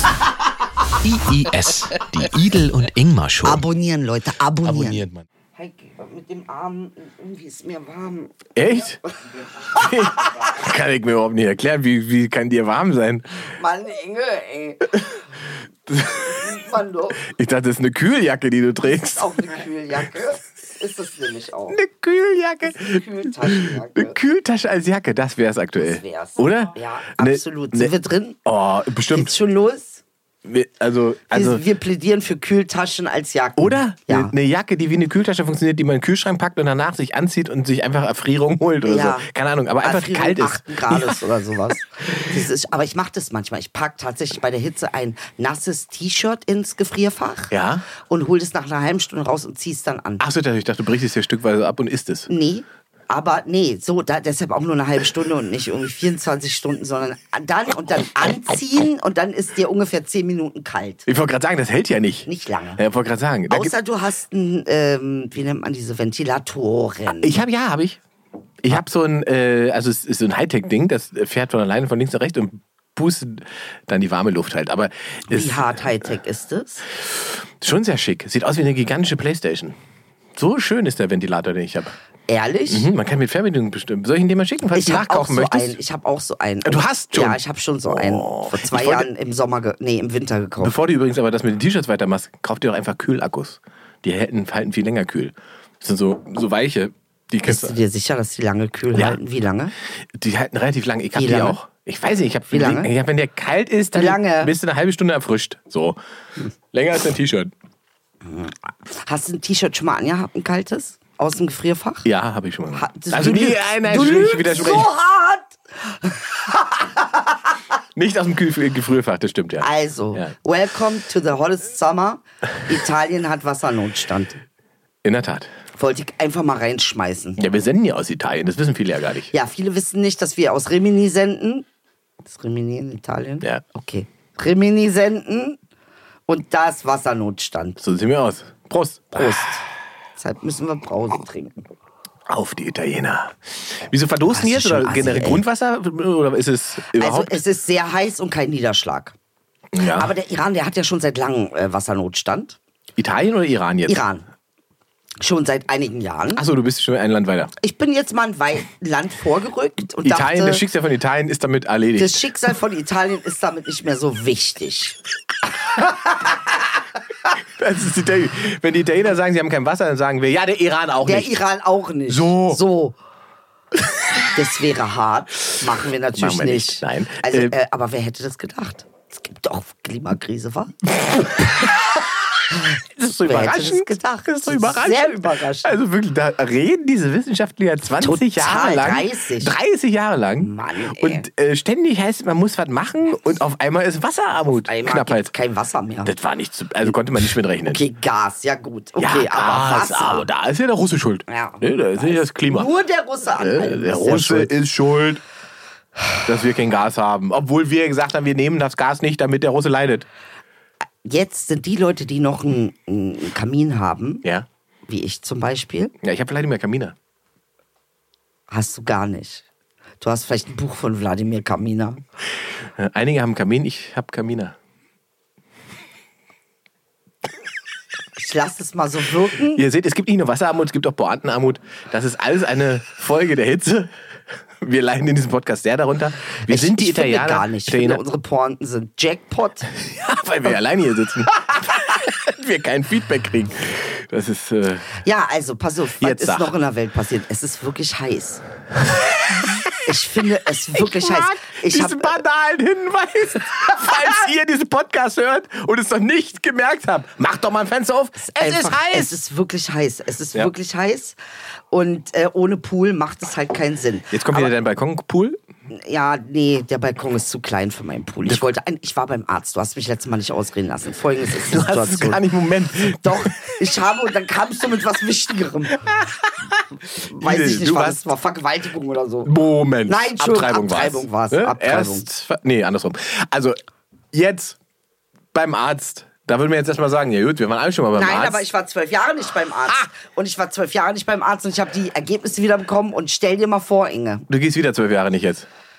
IIS, die Idel und Ingmar Show. Abonnieren, Leute, abonnieren. abonniert man. Heike, mit dem Arm, irgendwie ist mir warm. Echt? kann ich mir überhaupt nicht erklären. Wie, wie kann dir warm sein? Mann, Inge, ey. Mann, doch. Ich dachte, das ist eine Kühljacke, die du trägst. Auch eine Kühljacke ist das nämlich auch. Eine Kühljacke. Eine Kühltaschenjacke. Kühltasche als Jacke, das wär's aktuell. Das wär's. Oder? Ja, Ne- absolut. ne- Sind wir drin? Oh, Geht's bestimmt. schon los? Wir- Also, also wir, wir plädieren für Kühltaschen als Jacken. oder? Ja. Eine Jacke, die wie eine Kühltasche funktioniert, die man in den Kühlschrank packt und danach sich anzieht und sich einfach Erfrierung holt oder Ja. so. also Keine Ahnung, aber einfach Erfrierung kalt ist. 8 Grades oder sowas. Das ist, aber ich mache das manchmal. Ich packe tatsächlich bei der Hitze ein nasses T-Shirt ins Gefrierfach Ja. und hole das nach einer halben Stunde raus und ziehe es dann an. Achso, ich dachte, du brichst es hier stückweise ab und isst es. Nee, aber nee, so, da, deshalb auch nur eine halbe Stunde und nicht irgendwie 24 Stunden, sondern dann und dann anziehen und dann ist dir ungefähr 10 Minuten kalt. Ich wollte gerade sagen, das hält ja nicht. Nicht lange. Ja, Ich wollte gerade sagen. Da gibt- Außer du hast ein, ähm, wie nennt man diese Ventilatoren? Ich habe ja, habe ich. Ich habe so ein, äh, also es ist so ein Hightech-Ding, das fährt von alleine von links nach rechts und pustet dann die warme Luft halt. Aber es Wie ist hart Hightech ist es? schon sehr schick. Sieht aus wie eine gigantische Playstation. So schön ist der Ventilator, den ich habe. Ehrlich? Mhm, man kann mit Fernbedienung bestimmen. Soll ich ihn dir mal schicken, falls Ich du habe auch nachkaufen so möchtest? einen. Ich habe auch so einen. Du hast schon? Ja, ich habe schon so einen. Oh. Vor zwei Ich wollte- Jahren im Sommer, ge nee, im Winter gekauft. Bevor du übrigens aber das mit den T-Shirts weitermachst, kauf dir doch einfach Kühlakkus. Die halten, halten viel länger kühl. Das sind so, so weiche. Die, kannst Bist du du- dir sicher, dass die lange kühl Ja. halten? Wie lange? die halten relativ lang. Ich hab Wie die lange? auch. Ich weiß nicht, ich habe Wie lange? Ich hab, wenn der kalt ist, dann Wie lange? bist du eine halbe Stunde erfrischt. So. Länger als ein T-Shirt. Hast du ein T-Shirt schon mal angehabt, ein kaltes? Aus dem Gefrierfach? Ja, habe ich schon mal. Ha- gemacht. also nie lügst- einer du ich lügst widerspreche. so hart. Nicht aus dem Kühl Gefrierfach, das stimmt ja. Also, Ja. welcome to the hottest summer. Italien hat Wassernotstand. In der Tat. Wollte ich einfach mal reinschmeißen. Ja, wir senden ja aus Italien, das wissen viele ja gar nicht. Ja, viele wissen nicht, dass wir aus Rimini senden. Ist Rimini in Italien? Ja. Okay. Rimini senden und da ist Wassernotstand. So sehen wir aus. Prost. Prost. Deshalb müssen wir Brause trinken. Auf die Italiener. Wieso verdosen Das jetzt? ist schon Oder assi, generell ey. Grundwasser? Oder ist es Also überhaupt? es ist sehr heiß und kein Niederschlag. ja. Aber der Iran, der hat ja schon seit langem äh, Wassernotstand. Italien oder Iran jetzt? Iran. Schon seit einigen Jahren. Achso, du bist schon ein Land weiter. Ich bin jetzt mal ein Wei Land vorgerückt und Italien, das dachte, Schicksal von Italien ist damit erledigt. das Schicksal von Italien ist damit nicht mehr so wichtig. Das ist die Italien. Wenn die Italiener sagen, sie haben kein Wasser, dann sagen wir, ja, der Iran auch Der nicht. Iran auch nicht. So. So. Das wäre hart. Machen wir natürlich Machen wir nicht, nicht. nein. Also, Äh, äh, aber wer hätte das gedacht? Es gibt doch Klimakrise, wa? das ist so wer hätte überraschend. das gedacht? Das ist so Das ist überraschend. sehr überraschend. Also wirklich, da reden diese Wissenschaftler ja 20 Total, Jahre lang. 30. 30 Jahre lang. Mann, ey. Und äh, ständig heißt, es, man muss was machen und auf einmal ist Wasserarmut. Einmal gibt's Knappheit. kein Wasser mehr. Das war nicht, zu, also konnte man nicht mit rechnen. Okay, Gas, ja gut. Okay, ja, aber Gas, Wasser. aber da ist ja der Russe schuld. Ja. Ne, da ist nicht das Klima. Nur der Russe an. Äh, der Russe ist schuld, dass wir kein Gas haben. Obwohl wir gesagt haben, wir nehmen das Gas nicht, damit der Russe leidet. Jetzt sind die Leute, die noch einen, einen Kamin haben, Ja. wie ich zum Beispiel, Ja, ich habe Wladimir Kamina. hast du gar nicht. Du hast vielleicht ein Buch von Wladimir Kamina. Äh, Einige haben Kamin, ich habe Kamina. Ich lasse es mal so wirken. Ihr seht, es gibt nicht nur Wasserarmut, es gibt auch Pointenarmut. Das ist alles eine Folge der Hitze. Wir leiden in diesem Podcast sehr darunter. Wir ich, sind die ich finde Italiener. gar nicht. Ich Italiener finde, unsere Pointen sind Jackpot. ja, weil wir alleine hier sitzen. wir kein Feedback kriegen. Das ist. Äh, Ja, also pass auf, was Jetzt ist sag. noch in der Welt passiert? Es ist wirklich heiß. ich finde es wirklich heiß. Ich diesen habe banalen Hinweis, falls ihr diesen Podcast hört und es noch nicht gemerkt habt, macht doch mal ein Fenster auf. Es ist einfach- heiß. Es ist wirklich heiß. Es ist Ja. wirklich heiß. Und äh, ohne Pool macht es halt keinen Sinn. Jetzt kommt wieder dein Balkonpool. Ja, nee, der Balkon ist zu klein für meinen Pool. Ich wollte ein, ich war beim Arzt. Du hast mich letztes Mal nicht ausreden lassen. Folgendes ist die Du hast es Situation. gar nicht im Moment. Doch, ich habe und dann kamst du mit was Wichtigerem. Weiß ich nicht, Du was warst- es war. Vergewaltigung oder so. Moment. Nein, Entschuldigung, Abtreibung war's. Abtreibung war's, Ne? Abtreibung. Erst, ver- nee, andersrum. Also, jetzt beim Arzt. Da würden wir jetzt erstmal sagen, ja gut, wir waren alle schon mal beim Nein, Arzt. aber ich war zwölf Jahre nicht beim Arzt. Ah. Und ich war zwölf Jahre nicht beim Arzt und ich habe die Ergebnisse wieder bekommen. Und stell dir mal vor, Inge, du gehst wieder zwölf Jahre nicht jetzt.